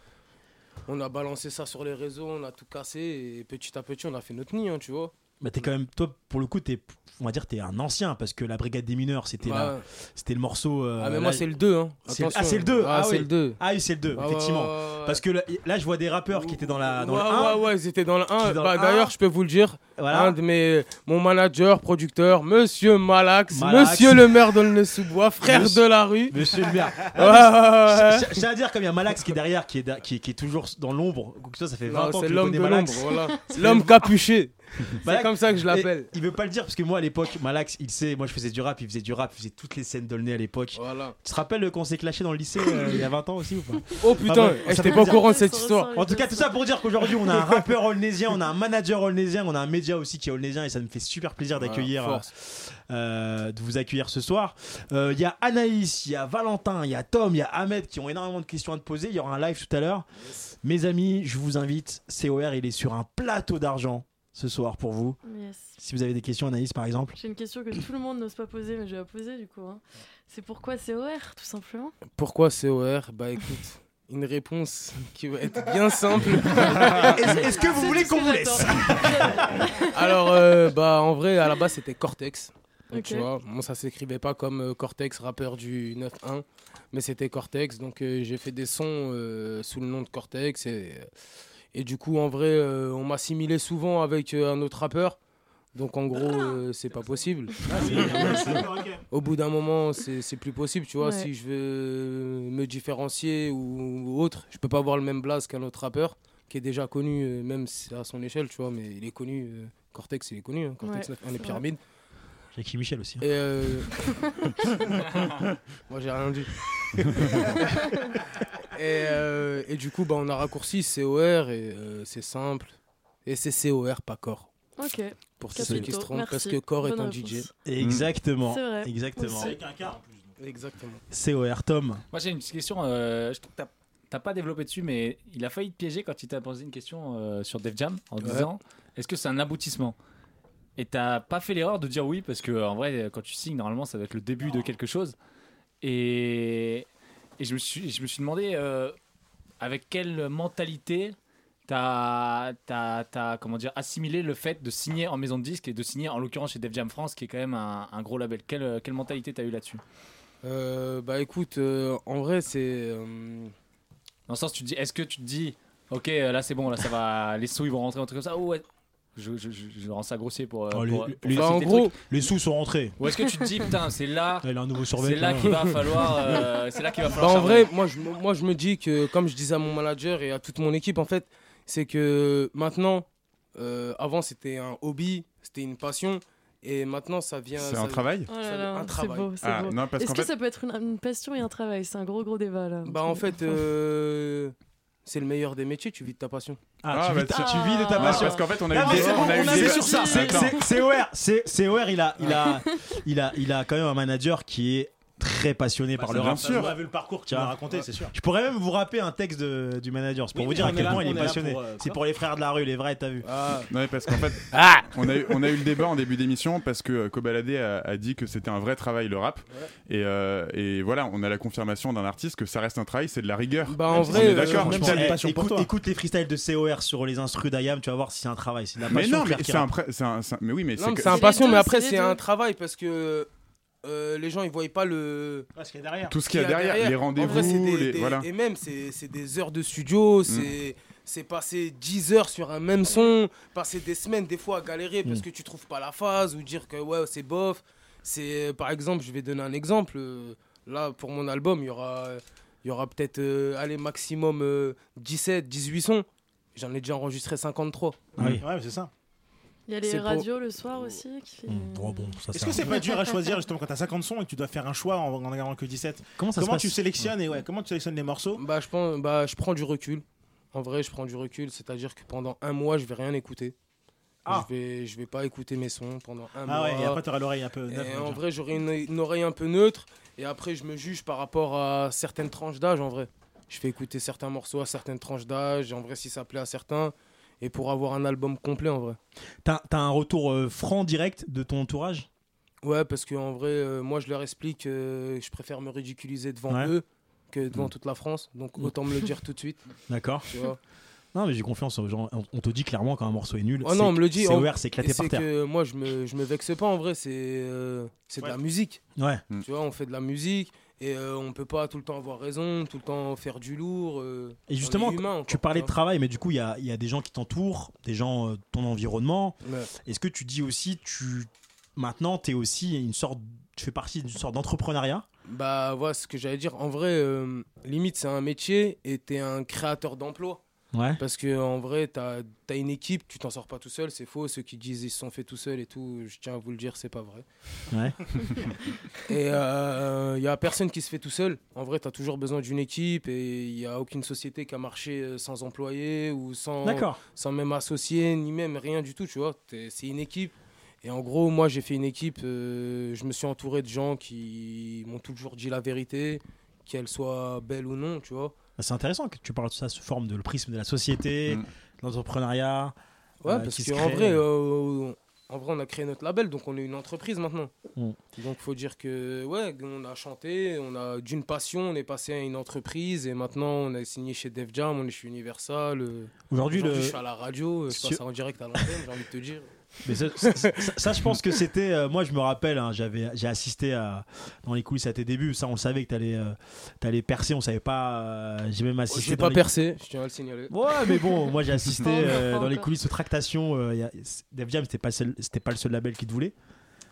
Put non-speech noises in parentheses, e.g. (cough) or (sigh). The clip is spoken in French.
on a balancé ça sur les réseaux, on a tout cassé et petit à petit, on a fait notre nid, hein, tu vois. Bah t'es quand même toi pour le coup t'es on va dire t'es un ancien parce que la brigade des mineurs c'était Ouais. la- c'était le morceau euh, Ah, mais là- moi, c'est le 2, hein. C'est- Attention. ah c'est le 2 Ah, c'est oui. le 2. ah oui c'est le 2 Ah, ouais, effectivement ouais, ouais, ouais. parce que là, là, je vois des rappeurs qui étaient dans la dans ouais, le 1 ouais, ouais, ils étaient dans le 1. étaient dans Bah, le D'ailleurs, 1. je peux vous le dire, Voilà. un de mes, mon manager, producteur, monsieur Malax, Malax. monsieur le maire de sous-bois frère Monsieur- de la rue. Monsieur le maire. Ouais, ouais, ouais. J'ai à dire comme il y a Malax qui est derrière, qui est, da- qui est, qui est toujours dans l'ombre. Donc ça, ça fait 20 Non, c'est ans que je l'homme connais de Malax. l'ombre, voilà. Ça fait L'homme 20 capuché. C'est Malax- comme ça que je l'appelle. Et Il veut pas le dire parce que moi à l'époque, Malax, il sait, moi je faisais du rap, il faisait du rap, il faisait toutes les scènes d'Aulnay à l'époque. Voilà. Tu te rappelles euh, qu'on s'est clashé dans le lycée euh, il y a 20 ans aussi ou pas Oh putain, Enfin, bref, eh, ça j'étais fait pas au plaisir. courant de cette histoire. En tout cas, tout ça pour dire qu'aujourd'hui, on a un rappeur (laughs) holnésien, on a un manager holnésien, on a un média aussi qui est holnésien et ça me fait super plaisir Voilà, d'accueillir, force. euh, euh, de vous accueillir ce soir. Euh, Il y a Anaïs, il y a Valentin, il y a Tom, il y a Ahmed qui ont énormément de questions à te poser. Il y aura un live tout à l'heure. Mes amis, je vous invite. COR, il est sur un plateau d'argent ce soir pour vous. Yes. Si vous avez des questions, Anaïs par exemple. J'ai une question que tout le monde n'ose pas poser, mais je vais la poser du coup. hein. C'est pourquoi COR, tout simplement Pourquoi COR Bah écoute, une réponse qui va être bien simple. Est-ce- est-ce que vous C'est voulez tout ce qu'on que vous laisse (laughs) j'attends. Alors, euh, bah en vrai, à la base, c'était Cortex. Donc, Tu Ok. vois, bon, ça s'écrivait pas comme euh, Cortex, rappeur du 9-1, mais c'était Cortex. Donc euh, j'ai fait des sons euh, sous le nom de Cortex. Et, euh, et du coup, en vrai, euh, on m'assimilait souvent avec euh, un autre rappeur. Donc en gros, euh, c'est pas possible. Ah, Au bout d'un moment, c'est c'est plus possible, tu vois. Ouais. Si je veux me différencier ou, ou autre, je peux pas avoir le même blaze qu'un autre rappeur qui est déjà connu, euh, même si à son échelle, tu vois. Mais il est connu, euh, Cortex, il est connu, hein, Cortex Ouais, 9, on c'est est vrai. pyramide. J'ai qui Michel aussi. hein. Et euh, (laughs) Moi, j'ai (laughs) rien dit. et, euh, et du coup, bah, on a raccourci COR et euh, c'est simple. Et c'est COR, pas corps. Ok. Pour Capito, ceux qui se trompent, parce merci. que corps est Bonne un réponse. DJ. Exactement. C'est vrai. Exactement. Exactement. COR Tom. Moi j'ai une petite question. euh, je trouve que t'as t'as pas développé dessus, mais il a failli te piéger quand il t'a posé une question euh, sur Def Jam en Ouais. disant est-ce que c'est un aboutissement Et t'as pas fait l'erreur de dire oui, parce que euh, en vrai, quand tu signes, normalement, ça doit être le début de quelque chose. Et, et je, me suis, je me suis demandé euh, avec quelle mentalité t'as t'as- t'as, comment dire assimilé le fait de signer en maison de disque et de signer en l'occurrence chez Def Jam France, qui est quand même un, un gros label. Quelle, quelle mentalité t'as eu là-dessus Euh, bah écoute, euh, en vrai, c'est. euh, Dans le sens, tu te dis, est-ce que tu te dis, ok, euh, là c'est bon, là ça va, (laughs) les sous ils vont rentrer, un truc comme ça, ou est- je, je, je, je rends ça grossier pour. euh, Oh, les- pour- les- pour les- faciliter en le gros, truc. les sous sont rentrés. Ou est-ce que tu te dis, putain, c'est là. (laughs) Il a un nouveau hein. survêtement. C'est là (laughs) qu'il va falloir. (laughs) euh, c'est là qu'il va Bah, falloir. en charbonner. vrai, moi je, moi je me dis que, comme je disais à mon manager et à toute mon équipe, en fait, c'est que maintenant, euh, avant c'était un hobby, c'était une passion, et maintenant ça vient. C'est ça- un travail Ah, Oh là ça- là, Un c'est travail. beau, c'est Ah, beau. Est-ce que ça peut être une, une passion et un travail C'est un gros gros débat là. Bah en fait, euh, c'est le meilleur des métiers, tu vis de ta passion. Ah, bah, tu, vis, tu- tu vis de ta passion. parce qu'en fait, on a Non, eu mais des- c'est on a eu allait des- sur ça. C'est- Attends. c'est- C'est OR. C'est c'est OR. Il a, il a, il a, il a quand même un manager qui est très passionné Bah, par ça le doit- rap. ça doit avoir vu le parcours que tu Tiens. m'as raconté, c'est sûr. Je pourrais même vous rappeler un texte de- du manager. C'est pour Oui, vous mais dire à on est quel là- point on il est est là passionné. pour, euh, C'est pour les frères de la rue, les vrais, t'as vu. Ouais, Ah. parce qu'en (laughs) fait, Ah Ah on, a eu, on a eu le débat en début d'émission parce que euh, Kobalade a, a dit que c'était un vrai travail le rap. Et, euh, et voilà, on a la confirmation d'un artiste que ça reste un travail, c'est de la rigueur. Bah, Bah, on est euh, d'accord, franchement, Putain, eh, mais- écoute, écoute les freestyles de COR sur les instrus d'IAM, tu vas voir si c'est un travail. C'est de la Mais passion non, mais claire qui c'est un, rentre. pré- c'est un- c'est un- Mais oui, mais Non, c'est mais que- c'est un passion, mais après c'est un travail parce que euh, les gens ils voyaient pas le. ce qu'il y a derrière. Tout ce qu'il y a qu'il derrière, les En vrai, rendez-vous, c'est des- les- des- voilà. Mm. Et même, c'est c'est des heures de studio, c'est c'est passer 10 heures sur un même son, passer des semaines des fois à galérer parce Mm. que tu trouves pas la phase ou dire que ouais, c'est bof. C'est par exemple, je vais donner un exemple. euh, Là, pour mon album, il y aura, il y aura peut-être, euh, allez, maximum euh, 17, 18 sons. J'en ai déjà enregistré 53. Ah Mm. oui. Ouais, mais c'est ça. Il y a les c'est pour- Mmh. radios le soir aussi qui fait. Est-ce que c'est pas dur à choisir justement quand t'as 50 sons et que tu dois faire un choix en en ayant que 17 Comment ça se passe tu sélectionnes et ouais, comment tu sélectionnes les morceaux Bah je pense, bah je prends du recul. En vrai, je prends du recul, c'est-à-dire que pendant un mois, je vais rien écouter. Je vais, je vais pas écouter mes sons pendant un Ah mois. ouais, et après, t'auras l'oreille un peu hein. neutre, Et on va en dire. vrai, j'aurai une, une oreille un peu neutre. Et après, je me juge par rapport à certaines tranches d'âge. En vrai, je fais écouter certains morceaux à certaines tranches d'âge. En vrai, si ça plaît à certains, et pour avoir un album complet, en vrai. T'as t'as un retour euh, franc direct de ton entourage Ouais, parce qu'en vrai, euh, moi, je leur explique que je préfère me ridiculiser devant Ouais. eux que devant toute la France. Donc, Mm. autant me le dire tout de suite. (laughs) D'accord. Tu vois. Non, mais j'ai confiance aux gens. On, on te dit clairement quand un morceau est nul. Oh non, c'est- on me le dit. C'est en- OR, c'est éclaté et par terre. que moi, je me, je me vexe pas en vrai. C'est euh, c'est de la musique. Ouais. Tu vois, on fait de la musique et euh, on peut pas tout le temps avoir raison, tout le temps faire du lourd. euh, on Et est justement, humain, hein. tu quoi, parlais de tu vois. travail, mais du coup, il y a, il y a des gens qui t'entourent, des gens euh, de ton environnement. Ouais. Est-ce que tu dis aussi, tu maintenant, tu es aussi une sorte, tu fais partie d'une sorte d'entrepreneuriat Bah voilà ce que j'allais dire. En vrai, euh, limite, c'est un métier et t'es un créateur d'emploi. Ouais. Parce que en vrai, t'as as une équipe, tu t'en sors pas tout seul, c'est faux. Ceux qui disent ils se sont fait tout seuls et tout, je tiens à vous le dire, c'est pas vrai. Ouais. (laughs) et il euh, y a personne qui se fait tout seul. En vrai, t'as toujours besoin d'une équipe et il y a aucune société qui a marché euh, sans employés ou sans, D'accord. sans même associé ni même rien du tout. Tu vois, T'es- c'est une équipe. Et en gros, moi, j'ai fait une équipe. euh, je me suis entouré de gens qui m'ont toujours dit la vérité, qu'elle soit belle ou non, tu vois. Bah, C'est intéressant que tu parles de ça sous forme de le prisme de la société, l'entrepreneuriat. Ouais, euh, parce qui se qu'en crée. vrai, euh, en vrai, on a créé notre label, donc on est une entreprise maintenant. Mm. Donc faut dire que ouais, on a chanté, on a d'une passion, on est passé à une entreprise et maintenant on a signé chez Def Jam, on est chez Universal. euh, Aujourd'hui, le- je suis à la radio, euh, je passe Sur- en direct à l'antenne, j'ai envie de te dire. Mais ça, ça- ça- ça, je pense que c'était. euh, moi, je me rappelle, hein, j'avais, j'ai assisté à, dans les coulisses à tes débuts. Ça, on le savait que t'allais, euh, t'allais percer. On savait pas. euh, j'ai même assisté. j'ai dans pas les- percé, je tiens à le signaler. Ouais, mais bon, (laughs) moi j'ai assisté Pas encore, euh, pas dans les encore. coulisses aux tractations. Euh, y a- Def Jam, c'était pas, le seul- c'était pas le seul label qui te voulait.